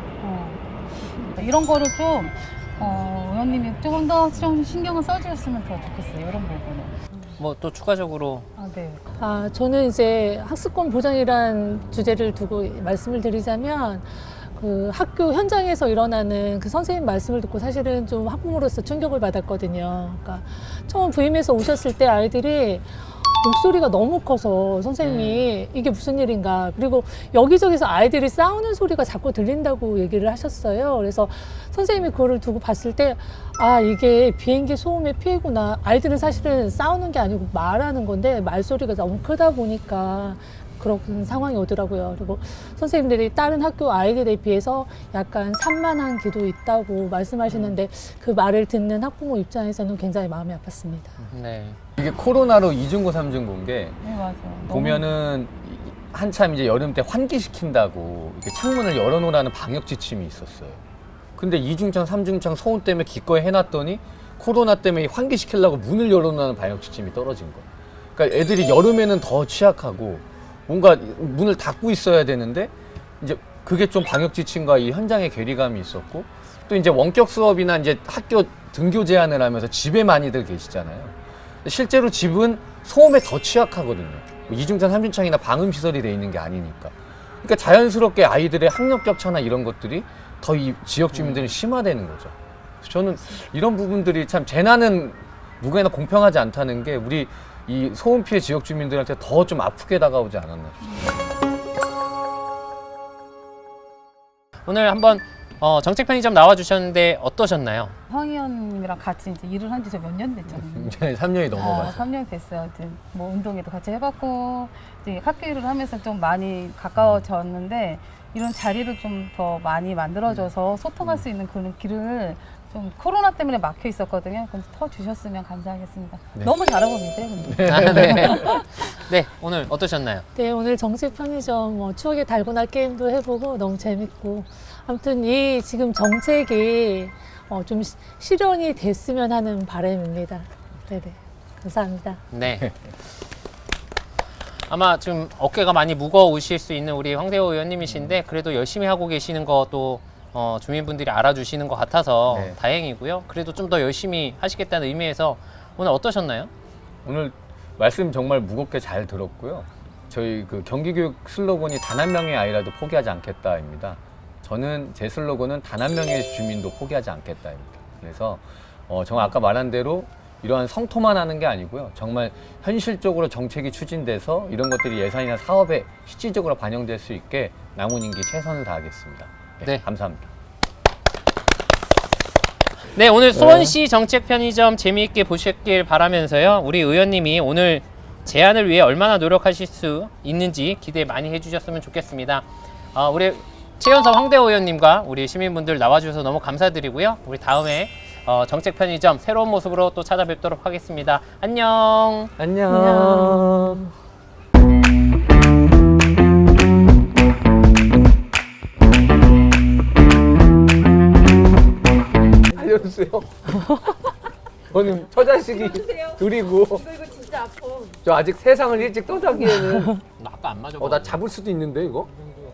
어, 이런 거를 좀, 어, 의원님이 조금 더 좀 신경을 써주셨으면 더 좋겠어요, 이런 부분은. 뭐 또 추가적으로 아, 네. 아, 저는 이제 학습권 보장이란 주제를 두고 말씀을 드리자면 그 학교 현장에서 일어나는 그 선생님 말씀을 듣고 사실은 좀 학부모로서 충격을 받았거든요. 그러니까 처음 부임해서 오셨을 때 아이들이 목소리가 너무 커서 선생님이 이게 무슨 일인가. 그리고 여기저기서 아이들이 싸우는 소리가 자꾸 들린다고 얘기를 하셨어요. 그래서 선생님이 그거를 두고 봤을 때, 아, 이게 비행기 소음의 피해구나. 아이들은 사실은 싸우는 게 아니고 말하는 건데, 말소리가 너무 크다 보니까 그런 상황이 오더라고요. 그리고 선생님들이 다른 학교 아이들에 비해서 약간 산만한 기도 있다고 말씀하시는데, 그 말을 듣는 학부모 입장에서는 굉장히 마음이 아팠습니다. 네. 이게 코로나로 이중고 삼중고인 게 네, 맞아요. 너무 보면은 이- 한참 이제 여름 때 환기시킨다고 이렇게 창문을 열어놓으라는 방역 지침이 있었어요. 근데 이중창, 삼중창 소음 때문에 기꺼이 해놨더니 코로나 때문에 환기시키려고 문을 열어놓으라는 방역 지침이 떨어진 거예요. 그러니까 애들이 여름에는 더 취약하고 뭔가 문을 닫고 있어야 되는데 이제 그게 좀 방역 지침과 이 현장의 괴리감이 있었고 또 이제 원격 수업이나 이제 학교 등교 제한을 하면서 집에 많이들 계시잖아요. 실제로 집은 소음에 더 취약하거든요. 뭐 이중창, 삼중창이나 방음 시설이 돼 있는 게 아니니까. 그러니까 자연스럽게 아이들의 학력 격차나 이런 것들이 더 이 지역 주민들이 심화되는 거죠. 그래서 저는 이런 부분들이 참 재난은 누구에나 공평하지 않다는 게 우리 이 소음 피해 지역 주민들한테 더 좀 아프게 다가오지 않았나 싶어요. 오늘 한번 어, 정책 편의점 나와 주셨는데 어떠셨나요? 황 의원님이랑 같이 이제 일을 한지몇년 됐잖아요. 이제 3년이 아, 넘어가서. 3년 됐어요. 이제 뭐 운동회도 같이 해봤고 이제 학교 일을 하면서 좀 많이 가까워졌는데 이런 자리를 좀 더 많이 만들어줘서 소통할 수 있는 그런 길을 좀 코로나 때문에 막혀 있었거든요. 그럼 터 주셨으면 감사하겠습니다. 네. 너무 잘하고 계세요, 근데. 아, 네. 네, 오늘 어떠셨나요? 네, 오늘 정책 편의점 뭐 추억의 달고나 게임도 해보고 너무 재밌고 아무튼 이 지금 정책이 어, 좀 시- 실현이 됐으면 하는 바람입니다. 네네. 감사합니다. 네. 아마 지금 어깨가 많이 무거우실 수 있는 우리 황대호 의원님이신데 그래도 열심히 하고 계시는 것도 어, 주민분들이 알아주시는 것 같아서 네. 다행이고요. 그래도 좀 더 열심히 하시겠다는 의미에서 오늘 어떠셨나요? 오늘 말씀 정말 무겁게 잘 들었고요. 저희 그 경기교육 슬로건이 단 한 명의 아이라도 포기하지 않겠다입니다. 저는 제 슬로건은 단 한 명의 주민도 포기하지 않겠다입니다. 그래서 어, 정말 아까 말한 대로 이러한 성토만 하는 게 아니고요. 정말 현실적으로 정책이 추진돼서 이런 것들이 예산이나 사업에 실질적으로 반영될 수 있게 남은 임기 최선을 다하겠습니다. 네, 네. 감사합니다. 네, 오늘 수원시 정책 편의점 재미있게 보셨길 바라면서요. 우리 의원님이 오늘 제안을 위해 얼마나 노력하실 수 있는지 기대 많이 해주셨으면 좋겠습니다. 아, 우리 최연서 황대호 의원님과 우리 시민분들 나와주셔서 너무 감사드리고요. 우리 다음에 어, 정책 편의점 새로운 모습으로 또 찾아뵙도록 하겠습니다. 안녕. 안녕. 알려주세요. 저는 처자식이 둘이고. 이거 이거 진짜 아파. 저 아직 세상을 일찍 떠나기에는. 나 아까 안 맞아. 어 나 잡을 수도 있는데 이거?